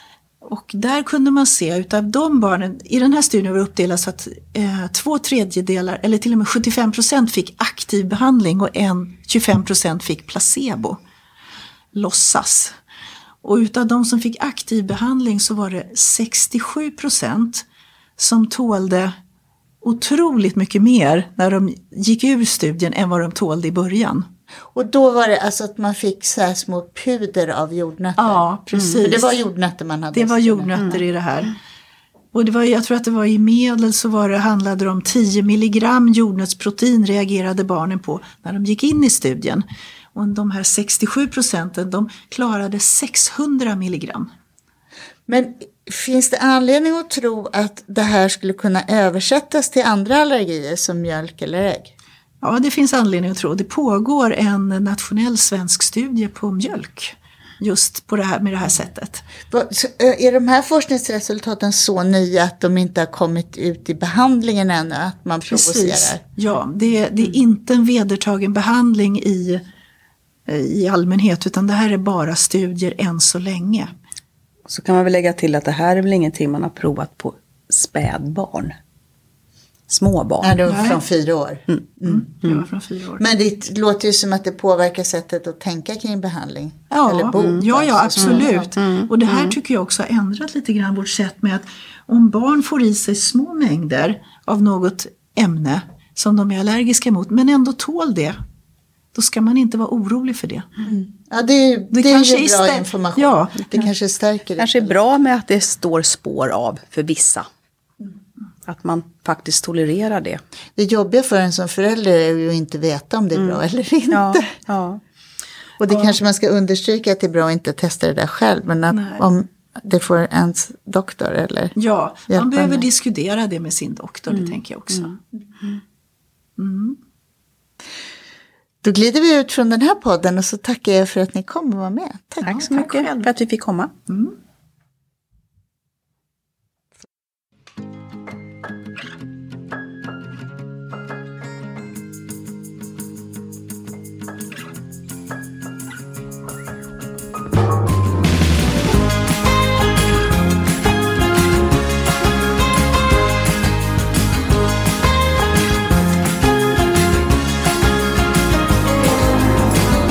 och där kunde man se utav de barnen, i den här studien var det uppdelat så att eh, två tredjedelar, eller till och med 75 procent fick aktiv behandling och en 25 procent fick placebo, låtsas. Och utav de som fick aktiv behandling så var det 67 procent som tålde otroligt mycket mer när de gick ur studien än vad de tålde i början. Och då var det alltså att man fick så här små puder av jordnötter? Ja, precis. För det var jordnötter man hade? Det var jordnötter i det här. Och det var, jag tror att det var i medel så var det, handlade det om 10 milligram jordnötsprotein reagerade barnen på när de gick in i studien. Och de här 67 procenten de klarade 600 milligram. Men finns det anledning att tro att det här skulle kunna översättas till andra allergier som mjölk eller ägg? Ja, det finns anledning att tro. Det pågår en nationell svensk studie på mjölk just på det här, med det här sättet. Så, är de här forskningsresultaten så nya att de inte har kommit ut i behandlingen ännu? Att man Precis. provocerar? Ja, det, det är inte en vedertagen behandling i, i allmänhet utan det här är bara studier än så länge. Så kan man väl lägga till att det här är väl ingenting man har provat på spädbarn småbarn. Nej, det var från fyra år. Mm. Mm. Mm. Det från fyra år. Men det låter ju som att det påverkar sättet att tänka kring behandling. Ja, eller bota, ja, ja absolut. Mm. Och det här mm. tycker jag också har ändrat lite grann vårt sätt med att om barn får i sig små mängder av något ämne som de är allergiska mot men ändå tål det. Då ska man inte vara orolig för det. Mm. Ja, det är, det, det är ju bra information. Ja, det kanske stärker det. kanske är bra med att det står spår av för vissa att man faktiskt tolererar det. Det jobbiga för en som förälder är ju att inte veta om det är bra mm. eller inte. Ja, ja. Och det ja. kanske man ska understryka att det är bra att inte testa det där själv. Men att om det får ens doktor eller Ja, man behöver med. diskutera det med sin doktor, mm. det tänker jag också. Mm. Mm. Då glider vi ut från den här podden och så tackar jag för att ni kom och var med. Tack, Tack så mycket för att vi fick komma.